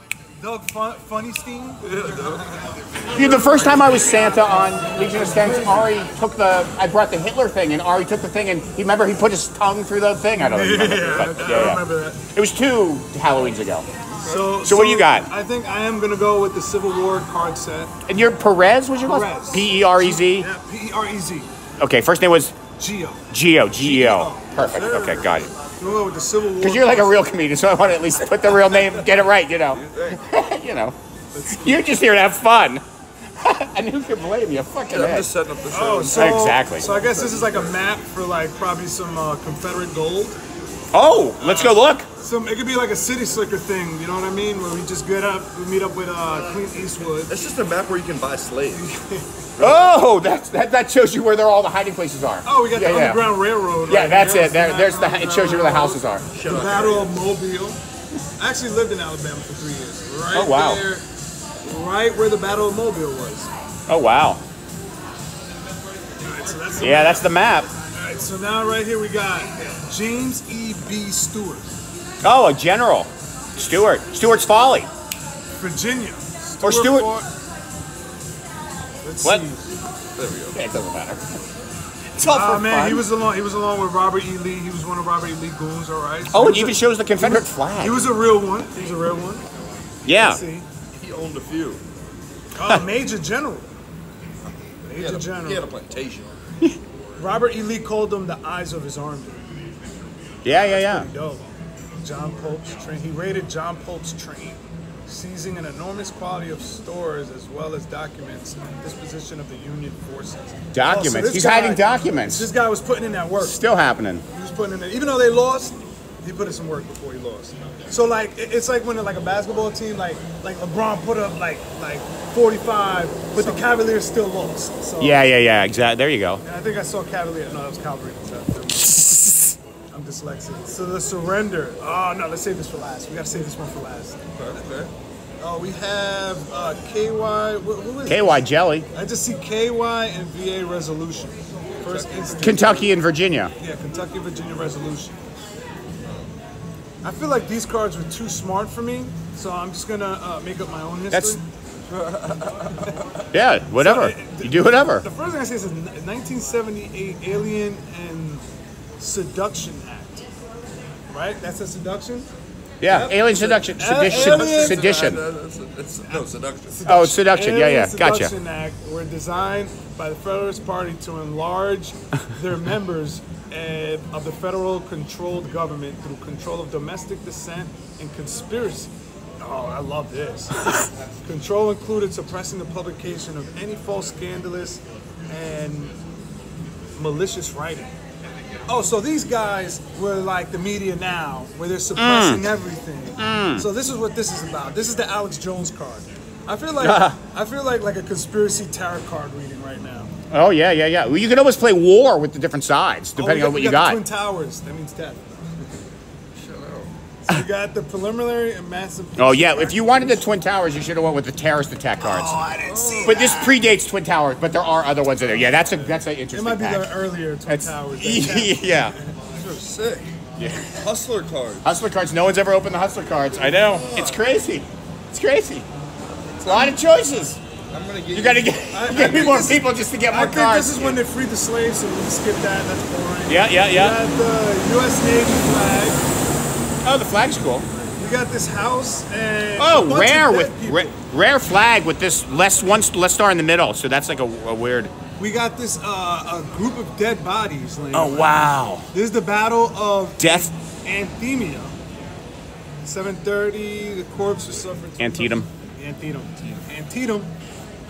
Doug Fun, Funny Steam. Dude, the first time I was Santa on Legion of Skanks, Ari took the. I brought the Hitler thing, and Ari took the thing, and he remember he put his tongue through the thing. I don't know. if you remember, Yeah, but I, yeah, I yeah. remember that. It was two Halloweens ago. So, So what do you got? I think I am gonna go with the Civil War card set. And your Perez was your last? Perez. P E R E Z. Yeah, P E R E Z. Okay, first name was Geo. Geo. G E O. Perfect. Sir. Okay, got it. We'll go with the Civil War. Because you're like a real comedian, so I want to at least put the real name, get it right. You know. you know. You're just here to have fun. and who can blame you? Fucking I'm just setting up the show. Oh, show. so Exactly. So I guess this is like a map for like probably some uh, Confederate gold. Oh, let's go look. Some it could be like a city slicker thing. You know what I mean? Where we just get up, we meet up with uh, Clint Eastwood. It's just a map where you can buy slaves. Oh, that's, that that shows you where they're all the hiding places are. Oh, we got yeah, the yeah. Underground Railroad. Yeah, right that's there. it. There, there's the. It shows you where the houses are. The Battle of Mobile. I actually lived in Alabama for three years. Right Oh, wow. there, right where the Battle of Mobile was. Oh wow. All right, so that's the Yeah, that's the map. All right, so now right here we got James E. B. Stuart, Oh, a general. Stuart. Stuart's Folly. Virginia. Or Stuart- fought- Let's What? see. There we go. Yeah, it doesn't matter. It's all Oh for man, fun. he was along. He was along with Robert E. Lee. He was one of Robert E. Lee goons. All right. So Oh, it even a- shows the Confederate flag. He was a real one. He was a real one. yeah. See. He owned a few. Oh, Major General. He Major a, General. he had a plantation. Robert E. Lee called them the eyes of his army. Yeah, yeah, yeah. Dope. John Pope's train. He raided John Pope's train, seizing an enormous quantity of stores as well as documents and disposition of the Union forces. Documents. Oh, so He's guy- hiding documents. This guy was putting in that work. Still happening. He was putting in it. Even though they lost, he put in some work before he lost. So like it's like when like a basketball team like like LeBron put up like like 45, but the Cavaliers still lost. So Yeah, yeah, yeah. Exactly. There you go. I think I saw Cavalier. No, that was Calvary. I'm dyslexic. So the surrender. Oh no, let's save this for last. We gotta save this one for last. Okay, okay. Oh, we have uh, KY. Who, who is KY Jelly. I just see KY and VA resolution. First instance. Kentucky and Virginia. Yeah, Kentucky Virginia resolution. I feel like these cards were too smart for me, so I'm just gonna uh, make up my own history. That's- Yeah, whatever. You do whatever. The first thing I say is 1978 Alien and Seduction Act. Right? That's a seduction? Yeah, Yep. alien seduction. Sedition. aliens- Sedition. It's, it's, no, seduction. Oh, seduction. Yeah, Alien yeah. Gotcha. Seduction Act were designed by the Federalist Party to enlarge their members uh, of the federal controlled government through control of domestic dissent and conspiracy. Oh, I love this. control included suppressing the publication of any false, scandalous, and malicious writing. Oh, so these guys were like the media now, where they're suppressing Mm. everything. So this is what this is about. This is the Alex Jones card. I feel like I feel like like a conspiracy tarot card reading right now. Oh, yeah, yeah, yeah. Well, you can always play war with the different sides, Oh, depending on what you the got. Twin Towers. That means death. Shut up. So you got the preliminary and massive. Oh, yeah. If you wanted the Twin Towers, you should have went with the terrorist attack oh, cards. Oh, I didn't see. But this predates Twin Towers, but there are other ones in there. Yeah, that's a that's an interesting. It might be pack. the earlier Twin That's- Towers. yeah. You're sick. Yeah. Hustler cards. Hustler cards. No one's ever opened the hustler cards. I know. It's crazy. It's crazy. It's a lot of choices. I'm gonna get You gotta get, I- I get me think more this- people just to get I more think cards. this is when they freed the slaves, so we can skip that. That's boring. Yeah, yeah, We yeah. got the U.S. Navy flag. Oh, the flag's cool. We got this house and a Oh, bunch rare of with dead ra- rare flag with this less one less star in the middle. So that's like a, a weird. We got this uh, a group of dead bodies. laying Oh around. wow. This is the Battle of Death Anthemia. 7:30. The corpse was suffered. Antietam. Antietam. Antietam.